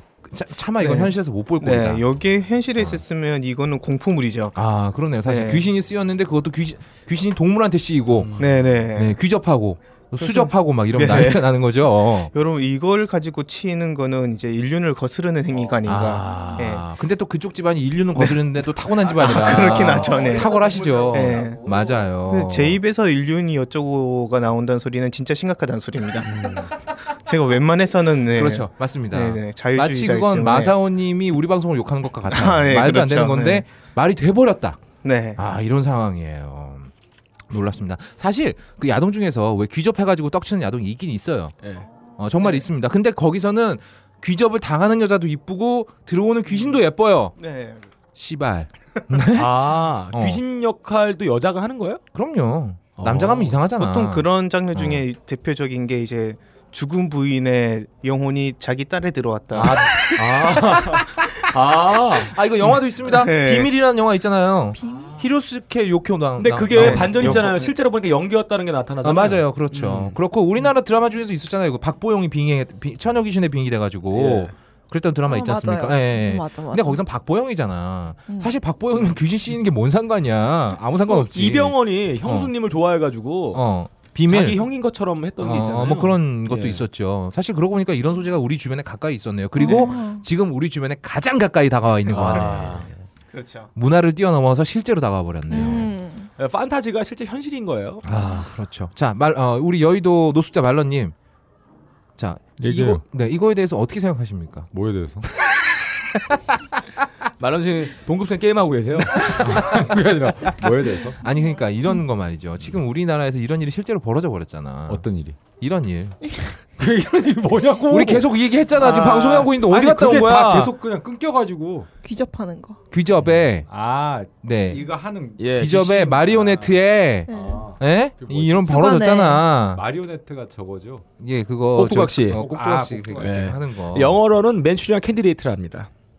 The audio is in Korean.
그, 차, 차마 이건 네. 현실에서 못 볼 꼴이다. 네, 여기 현실에 있었으면 이거는 공포물이죠. 아 그러네요. 사실 네. 귀신이 쓰였는데 그것도 귀신 귀신이 동물한테 씌이고 네, 네. 네, 귀접하고 수접하고 막 이런 네. 난리가 나는 거죠. 어. 여러분 이걸 가지고 치는 거는 이제 인륜을 거스르는 행위가 아닌가. 아 예. 근데 또 그쪽 집안이 인류는 거스르는데 또 타고난 집안이다. 그렇긴 하죠, 네. 탁월하시죠. 네. 맞아요. 근데 제 입에서 인륜이 어쩌고가 나온다는 소리는 진짜 심각하다는 소리입니다. 제가 웬만해서는 네. 그렇죠. 맞습니다. 네네, 자유주의자이기 마치 그건 때문에. 마사오님이 우리 방송을 욕하는 것과 같아요. 아, 네, 말도 안 그렇죠. 되는 건데 말이 돼버렸다. 네. 아 이런 상황이에요. 놀랍습니다. 사실 그 야동 중에서 왜 귀접해가지고 떡치는 야동이 있긴 있어요. 예. 어, 네. 정말 있습니다. 근데 거기서는 귀접을 당하는 여자도 이쁘고 들어오는 귀신도 예뻐요. 네. 씨발. 아 어. 귀신 역할도 여자가 하는 거예요? 그럼요. 남자가 하면 이상하잖아. 네. 어. 보통 그런 장르 중에 대표적인 게 이제 죽은 부인의 영혼이 자기 딸에 들어왔다. 아 아 이거 영화도 있습니다. 네. 비밀이라는 영화 있잖아요. 히로스케 요키오 나. 근데 나- 그게 나오는. 반전 여- 있잖아요. 실제로 보니까 연기였다는 게 아, 나타나잖아요. 맞아요, 그렇죠. 그렇고 우리나라 드라마 중에서 있었잖아요. 그 박보영이 빙의 천여 귀신의 빙이 돼가지고 예. 그랬던 드라마 아, 있지 않습니까? 맞아요. 음, 예, 예. 맞아, 음. 맞아. 근데 거기선 박보영이잖아. 사실 박보영이면 귀신 씌는 게 뭔뭐 상관이야? 아무 상관 없지. 이병헌이 형수님을 좋아해가지고 어 비밀. 자기 형인 것처럼 했던 게 있잖아요. 어, 뭐 그런 것도 예. 있었죠. 사실 그러고 보니까 이런 소재가 우리 주변에 가까이 있었네요. 그리고 음. 지금 우리 주변에 가장 가까이 다가와 있는 것 같아요. 그렇죠. 문화를 뛰어넘어서 실제로 다가와 버렸네요. 음. 예, 판타지가 실제 현실인 거예요. 아 그렇죠. 자, 말 어, 우리 여의도 노숙자 말러님. 자, 얘기해요. 이거 네 이거에 대해서 어떻게 생각하십니까? 뭐에 대해서? 말론 씨 동급생 게임하고 계세요. 그게 아니라 뭐에 대해서? 아니 그러니까 이런 거 말이죠. 지금 우리나라에서 이런 일이 실제로 벌어져 버렸잖아. 어떤 일이? 이런 일. 이런 일이 뭐냐고? 우리 계속 이 얘기했잖아. 지금 아. 방송하고 있는데 어디 아니, 갔다 온 그게 거야? 다 계속 그냥 끊겨가지고 귀접하는 거. 귀접에 아 네 이거 하는 예. 귀접에 귀신이구나. 마리오네트에 네. 아, 에? 그게 뭐지? 이런 벌어졌잖아. 마리오네트가 저거죠. 예 그거 꼭두각시. 저- 어, 꼭두각시 아, 그거 꼭두각시. 어. 이렇게 하는 거. 영어로는 맨츄리안 캔디데이트랍니다.